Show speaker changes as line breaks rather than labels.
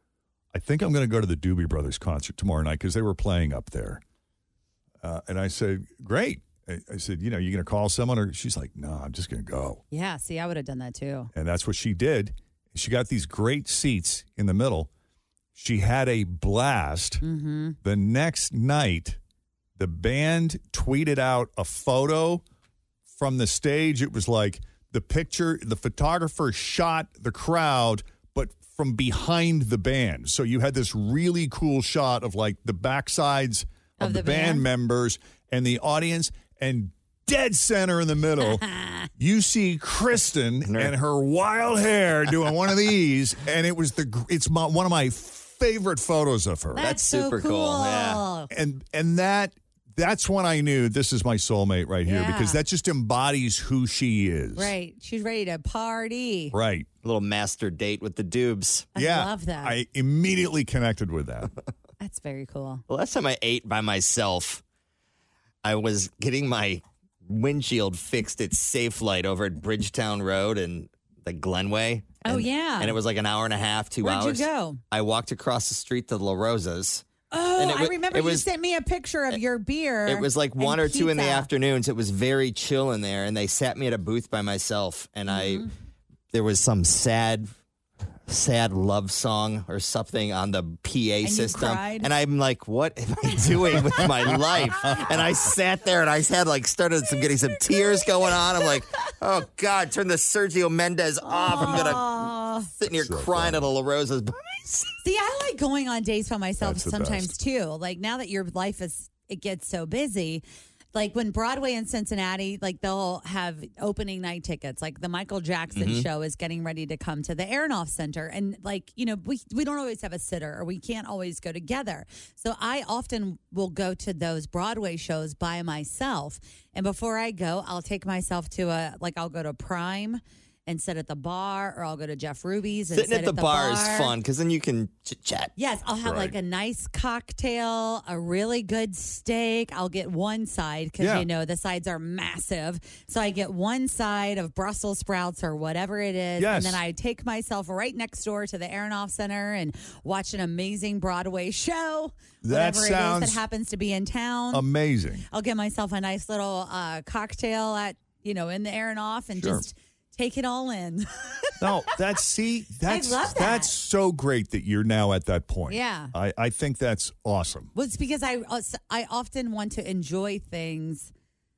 I think I'm going to go to the Doobie Brothers concert tomorrow night because they were playing up there. Uh, and I said, Great. I, I said, You know, you going to call someone? Or she's like, No, I'm just going to go.
Yeah, see, I would have done that too.
And that's what she did. She got these great seats in the middle. She had a blast.
Mm-hmm.
The next night, the band tweeted out a photo from the stage. It was like the picture, the photographer shot the crowd, but from behind the band. So you had this really cool shot of like the backsides of,
Of
the,
the
band
band?
members and the audience and dead center in the middle. you see Kristen and her wild hair doing one of these, and it was the gr- it's my, one of my favorite photos of her
That's super cool, yeah.
and and that that's when I knew this is my soulmate right here
Yeah.
because that just embodies who she is.
Right. She's ready to party.
Right.
A little master date with the dubes.
I
yeah.
love that.
I immediately connected with that.
That's very cool.
The last time I ate by myself, I was getting my windshield fixed at SafeLight over at Bridgetown Road and the Glenway.
oh yeah.
And it was like an hour and a half, 2
Where'd you
hours.
go?
I walked across the street to La Rosa's.
Oh,
and it
I
wa-
remember
it
you
was-
sent me a picture of your beer.
It was like
and
one or two in the
pizza.
afternoons. It was very chill in there, and they sat me at a booth by myself, and I there was some sad, sad love song or something on the PA
you
system,
cried?
and I'm like, "What am I doing with my life?" And I sat there, and I had like started some getting some tears going on. I'm like, "Oh God, turn the Sergio Mendez off!" I'm gonna sitting here crying at a La Rosa's.
See, I like going on dates by myself
That's the
sometimes
best.
too. Like now that your life is it gets so busy. Like when Broadway in Cincinnati, like they'll have opening night tickets. Like the Michael Jackson
Mm-hmm.
Mhm.
show is getting ready to come to the Aronoff Center, and like you know we we don't always have a sitter or we can't always go together. So I often will go to those Broadway shows by myself, and before I go, I'll take myself to a like I'll go to Prime and sit at the bar, or I'll go to Jeff Ruby's and
Sitting
sit
at the, bar,
bar.
is fun because then you can chit chat.
Yes, I'll have like a nice cocktail, a really good steak. I'll get one side because
Yeah.
you know the sides are massive. So I get one side of Brussels sprouts or whatever it is,
Yes.
and then I take myself right next door to the Aronoff Center and watch an amazing Broadway show.
That
whatever it
sounds
is that happens to be in town.
Amazing.
I'll get myself a nice little uh, cocktail at you know in the Aronoff and
Sure.
just take it all in.
No, that's see, that's
love that.
that's so great that you're now at that point.
Yeah.
I, I think that's awesome.
Well, it's because I uh, I often want to enjoy things